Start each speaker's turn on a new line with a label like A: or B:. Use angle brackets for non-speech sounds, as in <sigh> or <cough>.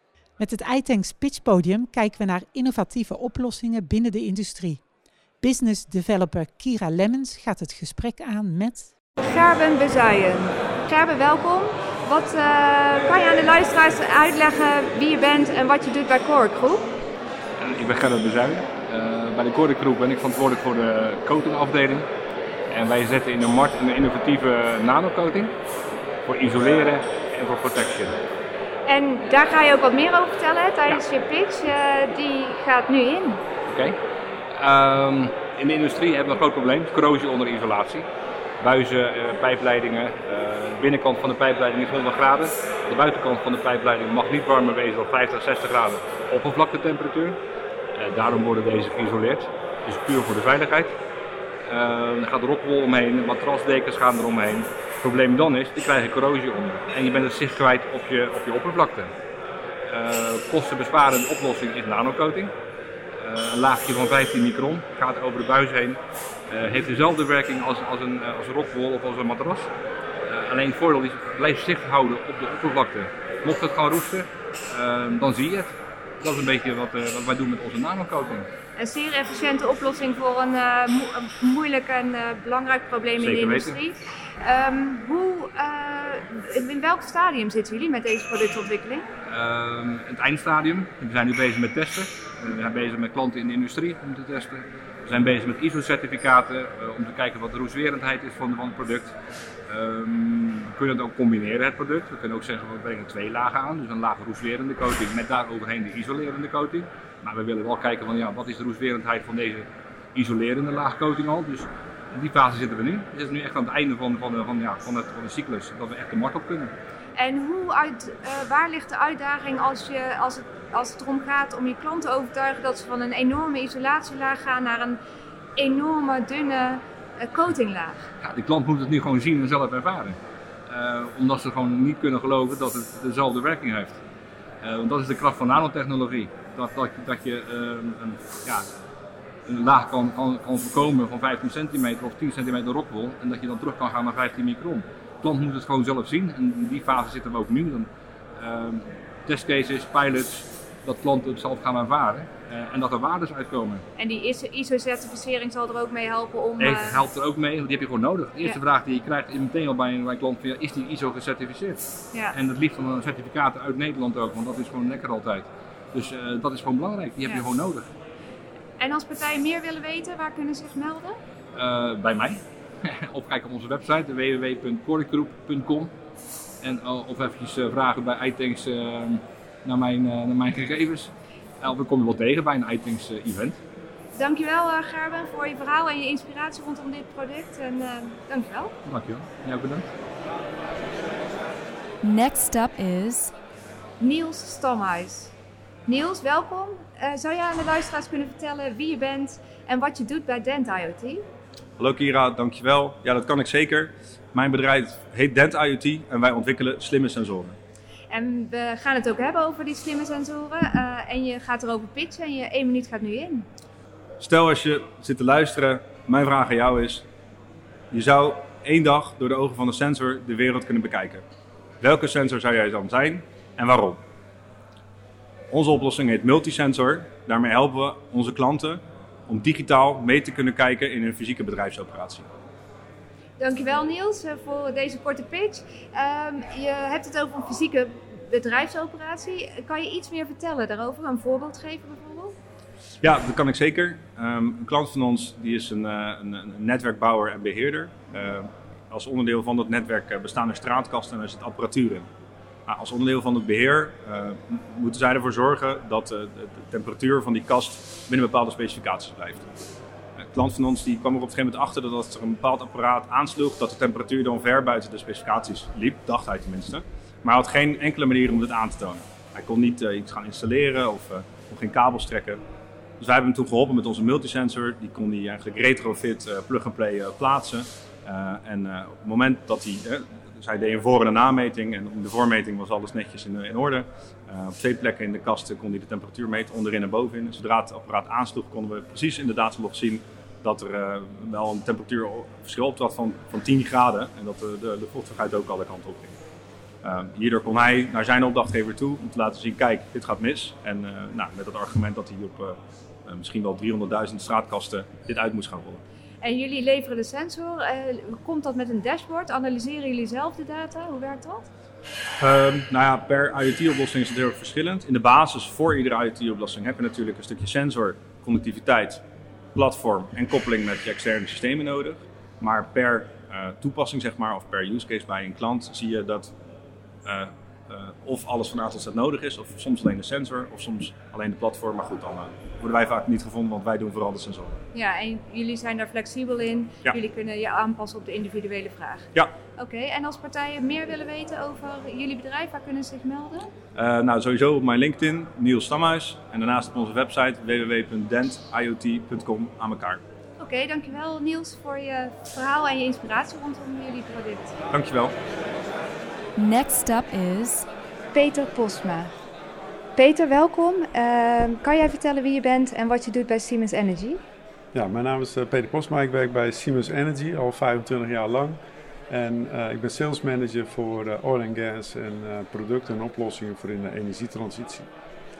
A: Met het iTanks Pitch Podium kijken we naar innovatieve oplossingen binnen de industrie. Business developer Kira Lemmens gaat het gesprek aan met...
B: Gerben Bezuijen. Gerben, welkom. Wat uh, kan je aan de luisteraars uitleggen wie je bent en wat je doet bij Core Group?
C: Ik ben Gerben Bezuijen. Uh, bij de Core Group ben ik verantwoordelijk voor de coatingafdeling. En wij zetten in de markt een innovatieve nanocoating voor isoleren en voor protection.
B: En daar ga je ook wat meer over vertellen tijdens je pitch. Uh, die gaat nu in.
C: Oké. Okay. Um, in de industrie hebben we een groot probleem, corrosie onder isolatie. Buizen, uh, pijpleidingen, uh, de binnenkant van de pijpleiding is 100 graden. De buitenkant van de pijpleiding mag niet warmer wezen dan 50, 60 graden oppervlaktetemperatuur. Daarom worden deze geïsoleerd. Is puur voor de veiligheid. er gaat rockwol omheen, matrasdekens gaan er omheen. Het probleem dan is, die krijgen corrosie onder. En je bent het zicht kwijt op je, op je oppervlakte. kostenbesparende oplossing is nanocoating. Uh, een laagje van 15 micron gaat over de buis heen. Heeft dezelfde werking als, als, een, als een rockwol of als een matras. alleen het voordeel is, blijft zicht houden op de oppervlakte. Mocht het gaan roesten, dan zie je het. Dat is een beetje wat, wat wij doen met onze nanocoating.
B: Een zeer efficiënte oplossing voor een, mo een moeilijk en belangrijk probleem
C: Zeker
B: in de industrie. Um, hoe, in welk stadium zitten jullie met deze productontwikkeling?
C: Um, het eindstadium. We zijn nu bezig met testen. We zijn bezig met klanten in de industrie om te testen. We zijn bezig met ISO-certificaten om te kijken wat de roestwerendheid is van, van het product. We kunnen het ook combineren, het product. We kunnen ook zeggen, we brengen twee lagen aan. Dus een laag roestwerende coating met daaroverheen de isolerende coating. Maar we willen wel kijken van ja, wat is de roestwerendheid van deze isolerende laagcoating al. Dus in die fase zitten we nu. We zitten nu echt aan het einde van, van, van, ja, van, het, van de cyclus, dat we echt de markt op kunnen.
B: En hoe uit, uh, waar ligt de uitdaging als, je, als, het, als het erom gaat om je klant te overtuigen dat ze van een enorme isolatielaag gaan naar een enorme dunne coatinglaag?
C: Ja, die klant moet het nu gewoon zien en zelf ervaren. Uh, omdat ze gewoon niet kunnen geloven dat het dezelfde werking heeft. want dat is de kracht van nanotechnologie. Dat, dat, dat je een, ja, een laag kan, kan, kan voorkomen van 15 centimeter of 10 centimeter rockwol en dat je dan terug kan gaan naar 15 micron. De klant moet het gewoon zelf zien en in die fase zitten we ook nu. Dan, uh, testcases, pilots, dat klanten het zelf gaan ervaren uh, en dat er waardes uitkomen.
B: En die ISO-certificering zal er ook mee helpen om...
C: Nee, uh... helpt er ook mee, want die heb je gewoon nodig. De eerste ja. vraag die je krijgt is meteen al bij een, bij een klant, is die ISO gecertificeerd?
B: Ja.
C: En het liefst van een certificaat uit Nederland ook, want dat is gewoon lekker altijd. Dus uh, dat is gewoon belangrijk, die heb je gewoon nodig.
B: En als partijen meer willen weten, waar kunnen ze zich melden?
C: Uh, bij mij. <laughs> of kijk op onze website www.coregroep.com en of eventjes vragen bij iTanks naar, mijn, naar mijn gegevens. of we komen wel tegen bij een iTanks event.
B: Dankjewel Gerben voor je verhaal en je inspiratie rondom dit product. En dankjewel.
C: Dankjewel. Jij ook bedankt.
D: Next up is
B: Niels Stamhuis. Niels, welkom. Uh, zou jij aan de luisteraars kunnen vertellen wie je bent en wat je doet bij Dent IoT?
E: Hallo Kira, dankjewel. Ja, dat kan ik zeker. Mijn bedrijf heet Dent IoT en wij ontwikkelen slimme sensoren.
B: En we gaan het ook hebben over die slimme sensoren. Uh, en je gaat erover pitchen en je één minuut gaat nu in.
E: Stel als je zit te luisteren, mijn vraag aan jou is... Je zou één dag door de ogen van een sensor de wereld kunnen bekijken. Welke sensor zou jij dan zijn en waarom? Onze oplossing heet Multisensor. Daarmee helpen we onze klanten om digitaal mee te kunnen kijken in hun fysieke bedrijfsoperatie.
B: Dankjewel Niels eh, voor deze korte pitch. Um, je hebt het over een fysieke bedrijfsoperatie. Kan je iets meer vertellen daarover? Een voorbeeld geven bijvoorbeeld?
E: Ja, dat kan ik zeker. Um, een klant van ons die is een, een, een netwerkbouwer en beheerder. Uh, als onderdeel van dat netwerk bestaan er straatkasten en er zit apparatuur in. Als onderdeel van het beheer moeten zij ervoor zorgen dat de, temperatuur van die kast binnen bepaalde specificaties blijft. Klant van ons die kwam er op een gegeven moment achter dat als er een bepaald apparaat aansloeg, dat de temperatuur dan ver buiten de specificaties liep, dacht hij tenminste. Maar hij had geen enkele manier om dit aan te tonen. Hij kon niet uh, iets gaan installeren of, of geen kabels trekken. Dus wij hebben hem toen geholpen met onze multisensor. Die kon hij eigenlijk retrofit plug-and-play plaatsen. en op het moment dat hij zij deed een voor- en een nameting en de voormeting was alles netjes in, orde. op twee plekken in de kast kon hij de temperatuur meten, onderin en bovenin. Zodra het apparaat aansloeg konden we precies in de datalog zien dat er wel een temperatuurverschil optrad van, van 10 graden en dat de, de, de vochtigheid ook alle kanten op ging. Uh, hierdoor kon hij naar zijn opdrachtgever toe om te laten zien, kijk, dit gaat mis. En uh, nou, met het argument dat hij op uh, misschien wel 300.000 straatkasten dit uit moest gaan rollen.
B: En jullie leveren de sensor. komt dat met een dashboard? Analyseren jullie zelf de data? Hoe werkt dat?
E: Ehm, nou ja, per IoT-oplossing is het heel erg verschillend. In de basis voor iedere IoT-oplossing heb je natuurlijk een stukje sensor, connectiviteit, platform en koppeling met je externe systemen nodig. Maar per toepassing, zeg maar, of per use case bij een klant, zie je dat uh, of alles van A tot Z nodig is, of soms alleen de sensor, of soms alleen de platform. Maar goed, dan uh, worden wij vaak niet gevonden, want wij doen vooral de sensoren.
B: Ja, en jullie zijn daar flexibel in. Ja. Jullie kunnen je aanpassen op de individuele vraag.
E: Ja.
B: Oké, en als partijen meer willen weten over jullie bedrijf, waar kunnen ze zich melden?
E: nou, sowieso op mijn LinkedIn, Niels Stamhuis. En daarnaast op onze website www.dentiot.com aan elkaar.
B: Oké, dankjewel Niels voor je verhaal en je inspiratie rondom jullie product.
E: Dankjewel.
D: Next up is
B: Peter Posma. Peter, welkom. Uh, kan jij vertellen wie je bent en wat je doet bij Siemens Energy?
F: Ja, mijn naam is uh, Peter Posma. Ik werk bij Siemens Energy al 25 jaar lang. En uh, ik ben sales manager voor uh, oil and gas en producten en oplossingen voor in de energietransitie.